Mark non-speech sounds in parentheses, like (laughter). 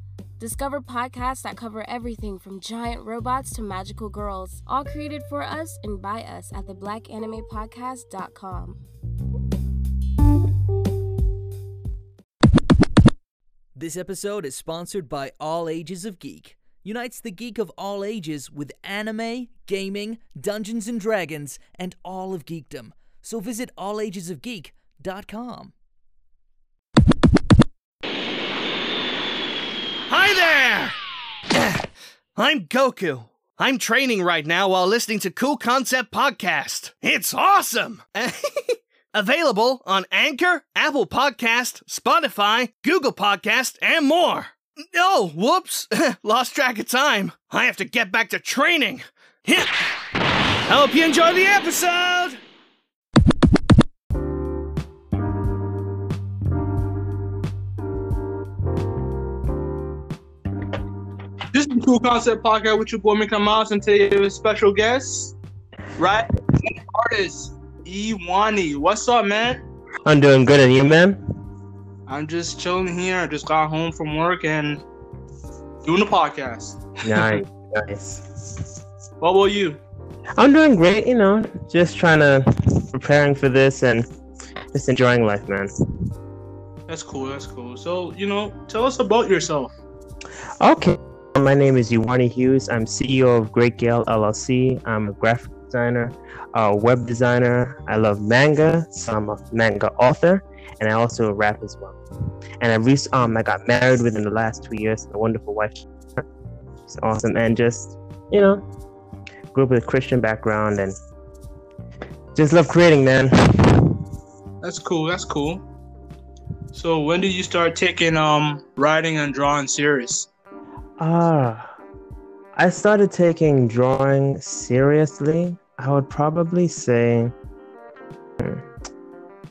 Discover podcasts that cover everything from giant robots to magical girls, all created for us and by us at theblackanimepodcast.com. This episode is sponsored by All Ages of Geek. Unites the geek of all ages with anime, gaming, Dungeons and Dragons, and all of geekdom. So visit allagesofgeek.com. Hi there! (clears throat) I'm Goku. I'm training right now while listening to Cool Concept Podcast. It's awesome! (laughs) Available on Anchor, Apple Podcast, Spotify, Google Podcast, and more. Oh, whoops! (laughs) Lost track of time. I have to get back to training. I hope you enjoy the episode! This is the Cool Concept Podcast with your boy Mika Mouse, and today we have a special guest, right? Artist Iwani. What's up, man? I'm doing good, and you, man? I'm just chilling here. I just got home from work and doing the podcast. Nice, nice. What about you? I'm doing great. You know, just trying to preparing for this and just enjoying life, man. That's cool. That's cool. So, you know, tell us about yourself. Okay. My name is Uwani Hughes. I'm CEO of Great Gale LLC. I'm a graphic designer, a web designer. I love manga, so I'm a manga author, and I also rap as well. And I rec- um I got married within the last two years. A wonderful wife. She's awesome, and just you know, grew up with a Christian background and just love creating, man. That's cool. That's cool. So, when did you start taking um writing and drawing serious? Ah, I started taking drawing seriously. I would probably say hmm,